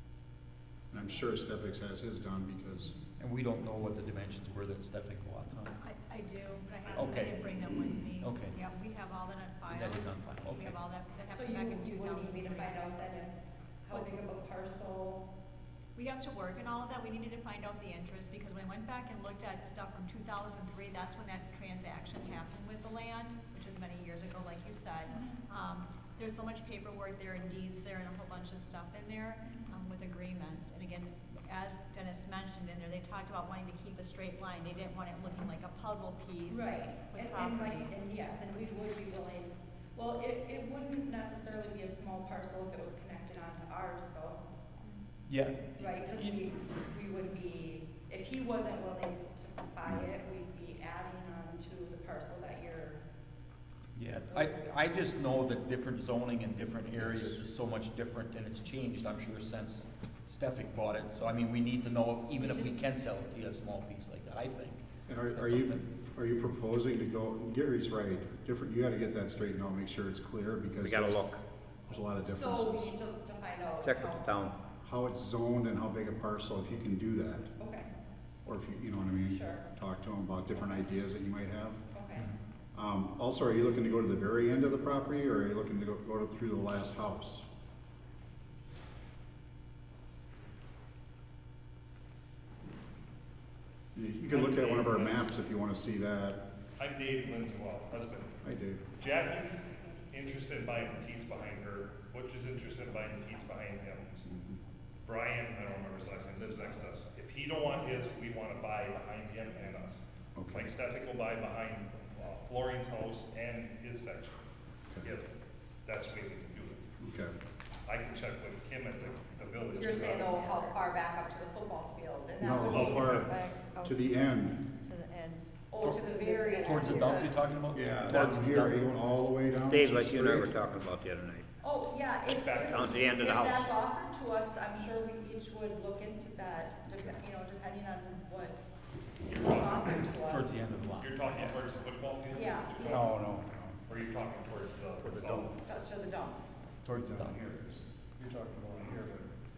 And I'm sure Stefan has his done because, And we don't know what the dimensions were that Stefan bought, huh? I, I do, but I haven't, I Okay. didn't bring them with me. Okay. Yeah, we have all that on file. That is on file, We okay. have all that, because that So happened you back in would two need thousand me three. to find out then if, how What? big of a parcel, We have to work and all of that, we needed to find out the interest, because when I went back and looked at stuff from two thousand three, that's when that transaction happened with the land, which is many years ago, like you said. Mm-hmm. Um, there's so much paperwork there and deeds there and a whole bunch of stuff in there, Mm-hmm. um, with agreements. And again, as Dennis mentioned in there, they talked about wanting to keep a straight line, they didn't want it looking like a puzzle piece. Right, with and, and like, properties. and yes, and we would be willing, well, it, it wouldn't necessarily be a small parcel if it was connected onto ours though, Yeah. right? Cause You- we, we would be, if he wasn't willing to buy it, we'd be adding on to the parcel that you're, Yeah, I, I just know that different zoning in different areas is so much different, and it's changed, I'm sure, since Stefan bought it. So I mean, we need to know, even if we can sell it to you, a small piece like that, I think. and are, are That's you, something. are you proposing to go, Gary's right, different, you gotta get that straightened out, make sure it's clear because. We gotta there's- look, There's a lot of so we differences. need to, to find out. check with the how- town. How it's zoned and how big a parcel, if you can do that, Okay, or if you, you know what I mean? Sure. Talk to him about different ideas that you might have. okay. Um, also, are you looking to go to the very end of the property, or are you looking to go, go to- through the last house? You you can look at one of our maps if you wanna see that. I'm Dave Lindswell, husband. I do. Jackie's interested in buying the piece behind her. Butch is interested in buying the piece behind him. Brian, I don't remember his last name, lives next to us. If he don't want his, we want to buy behind him and us. Okay. Like Stefan will buy behind uh, Florian's house and his section, if that's the way we can do it. Okay. I can check with Kim at the, the village. You're saying though, how far back up to the football field and that. No, would how be- far, Back out to the end? Oh, to the end. Oh, to the very end. Towards the dump you're talking about? Yeah, Towards down the here, dump. are you going all the way down? Dave, so like you and I were straight? talking about the other night. Oh, yeah, if, if, if Back down to the end of the house. that's offered to us, I'm sure we each would look into that, dep- you know, depending on what You're was talking, offered to us. Towards the end of the lot. you're talking towards the football field? Yeah. No, no, Or you're talking towards the. Towards the south? dump. That's to the dump. towards the dump. You're talking about here,